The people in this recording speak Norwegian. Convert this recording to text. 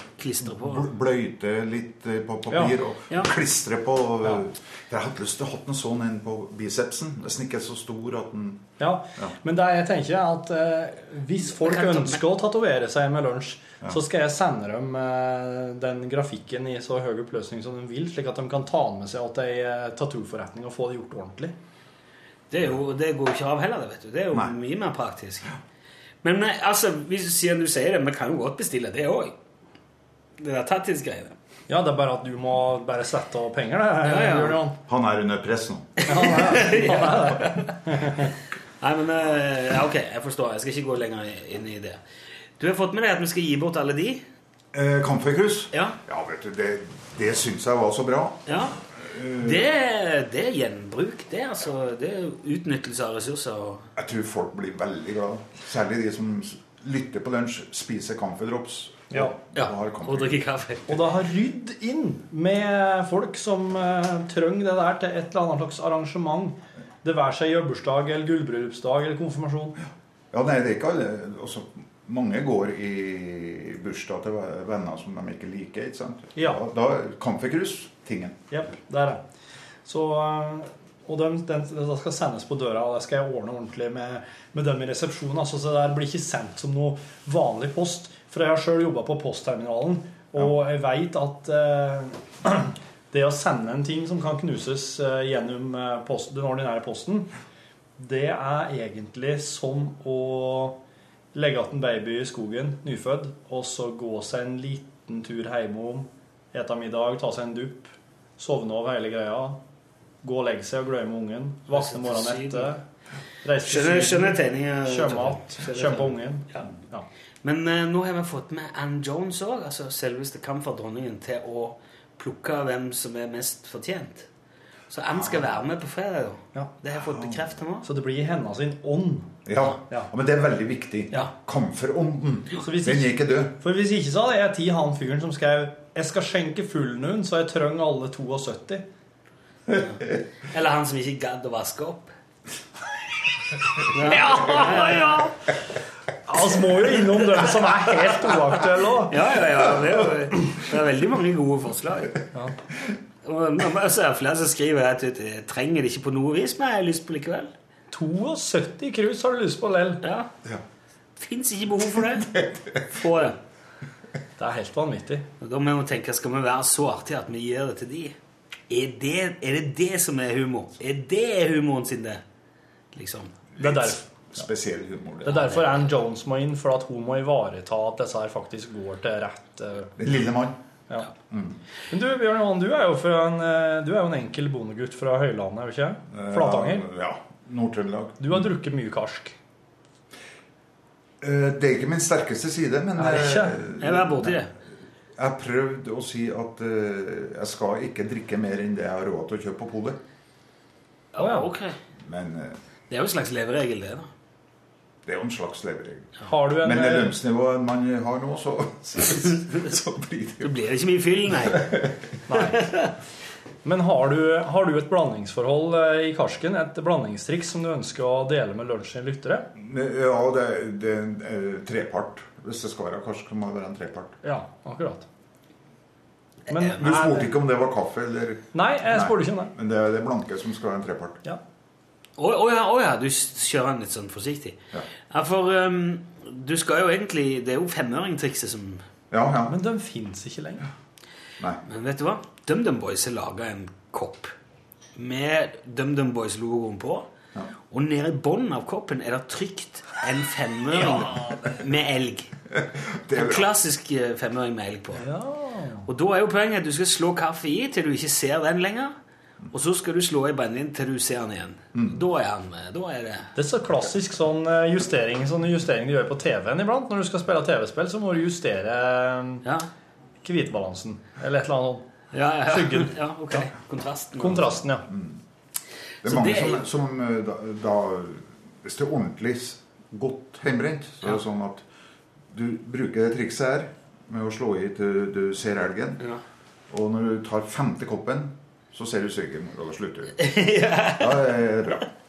Klistre på. bl- bløyte litt eh, på papir Ja. og Ja. klistre på. eh, For jeg hadde lyst til å ha den sånn en på bicepsen. Nesten ikke så stor at den Ja. Men det jeg tenker er at eh, hvis folk Jeg kan ta med. ønsker å tatovere seg med lunsj, Ja. så skal jeg sende dem eh, den grafikken i så høy oppløsning som de vil, slik at de kan ta den med seg til ei eh, tattoo-forretning og få det gjort ordentlig. Det, er jo, det går ikke av heller, det, vet du. Det er jo mye mer praktisk. Men eh, altså, hvis du sier, du sier det, vi kan jo godt bestille det òg. Det der tattis-greiene. Ja, det er bare at du må bare sette av penger, det. Ja, ja. Bjørn Johan. Han er under press nå. Nei, men eh, ja, ok, jeg forstår. Jeg skal ikke gå lenger inn i det. Du har fått med deg at vi skal gi bort alle de? Eh, Kamferkrus? Ja. vet du, det, det syns jeg var så bra. Ja. Det, det er gjenbruk. Det er, altså, det er utnyttelse av ressurser. og- Jeg tror folk blir veldig glad. Særlig de som s- lytter på lunsj, spiser camphordrops og, Ja. og har Og camphor. drikke kaffe. Og da har rydd inn med folk som eh, trenger det der til et eller annet slags arrangement. Det være seg jobbursdag eller gullbryllupsdag eller konfirmasjon. Ja, nei, det er ikke alle. Også, mange går i bursdag til ve- venner som de ikke liker. ikke sant? Ja. Da, da er camphorkrus tingen. Jepp, der er den. Så, eh, og den, den, den skal sendes på døra, og det skal jeg ordne ordentlig med, med dem i resepsjonen. Altså, så det der blir ikke sendt som noe vanlig post. For jeg har sjøl jobba på postterminalen, og jeg veit at eh, det å sende en ting som kan knuses eh, gjennom eh, post, den ordinære posten, det er egentlig som å legge igjen en baby i skogen, nyfødt, og så gå seg en liten tur hjemom, ete middag, ta seg en dupp, sovne over hele greia, gå og legge seg og glemme ungen, Reise våkne til morgenen Syden. etter, Skjønner- skjønner tegningen. sjømat, Skjønner kjøpe på tegningen. ungen. Men eh, nå har vi fått med Ann Jones òg, altså selveste kamferdronningen, til å plukke hvem som er mest fortjent. Så Ann skal være med på fredag. da. Det har jeg fått bekreftet nå. Så det blir i henne sin ånd. Ja. ja, men det er veldig viktig. Kamferånden. Den er ikke død. For hvis ikke så hadde jeg ti han fyren som skrev Jeg skal skjenke fullen hun, så jeg trenger alle 72. Eller han som ikke gadd å vaske opp. Ja, ja. Vi må jo innom dem som er helt uaktuelle òg. Ja, ja, ja. Det er, jo, det er veldig mange gode forslag. Og nå må jeg se flere som skriver rett ut Jeg trenger det ikke på noe vis, men jeg har lyst på likevel. 72 krus har du lyst på lell. Ja. Fins ikke behov for det. Få det. Det er helt vanvittig. Da må vi tenke, Skal vi være så artige at vi gir det til de? Er det, er det det som er humor? Er det humoren sin, det? Liksom. Det er derfor, Spesiell humor. det er derfor Ann Jones må inn, for at hun må ivareta at disse her faktisk går til rett eh, Den lille mann. Ja. Mm. Men du, Bjørn Johan, du er jo, fra en, eh, du er jo en enkel bondegutt fra Høylandet, er du ikke? Eh, Flatanger. Ja. Nord-Trøndelag. Du har drukket mye karsk. Eh, Det er ikke min sterkeste side, men Er det ikke? eh, Jeg var borti det. Jeg prøvde å si at eh, jeg skal ikke drikke mer enn det jeg har råd til å kjøpe på polet. Å ja, ok. Men eh, Det er jo en slags leveregel, det. da. det er jo en slags leveregel. Har du en, men det eh, lønnsnivået man har nå, så, så, så blir det jo blir det ikke mye fyll, nei. Men har du, har du et blandingsforhold eh, i karsken? Et blandingstriks som du ønsker å dele med lunsjen lyttere? eh, Ja, det, det er en eh, trepart. Hvis det skal være karsk, så må det være en trepart. Ja, akkurat. du spurte ikke om det var kaffe eller Nei, jeg spurte ikke om det. Men det er det blanke som skal være en trepart. Ja. Å å ja, å ja, du s- kjører den litt sånn forsiktig. Ja, for ehm, du skal jo egentlig Det er jo femøringtrikset som Ja, Men de fins ikke lenger. Men vet du hva? DumDum Boys har laga en kopp med DumDum Boys-logoen på. Og nede i bunnen av koppen er det trykt en femøring med elg. En klassisk eh, femøring med elg på. Og da er jo poenget at du skal slå kaffe i til du ikke ser den lenger. Og så skal du slå i brennevin til du ser den igjen. Da er han eh, Da er det Det er så klassisk sånn eh, justering, sånn justering de gjør på TV-en iblant. Når du skal spille TV-spill, så må du justere eh, Hvitbalansen. Eller et eller annet. Ja, ja, ja. Skyggen. Ja, ok. Kontrasten. Kontrasten, ja. Det er Så mange det er- som, som eh, da, da Hvis det er ordentlig s- godt hjemmebrent, så er det sånn at du bruker det trikset her med å slå i til du ser elgen. Og når du tar femte koppen, så ser du siggen, og da slutter du. Da er det bra.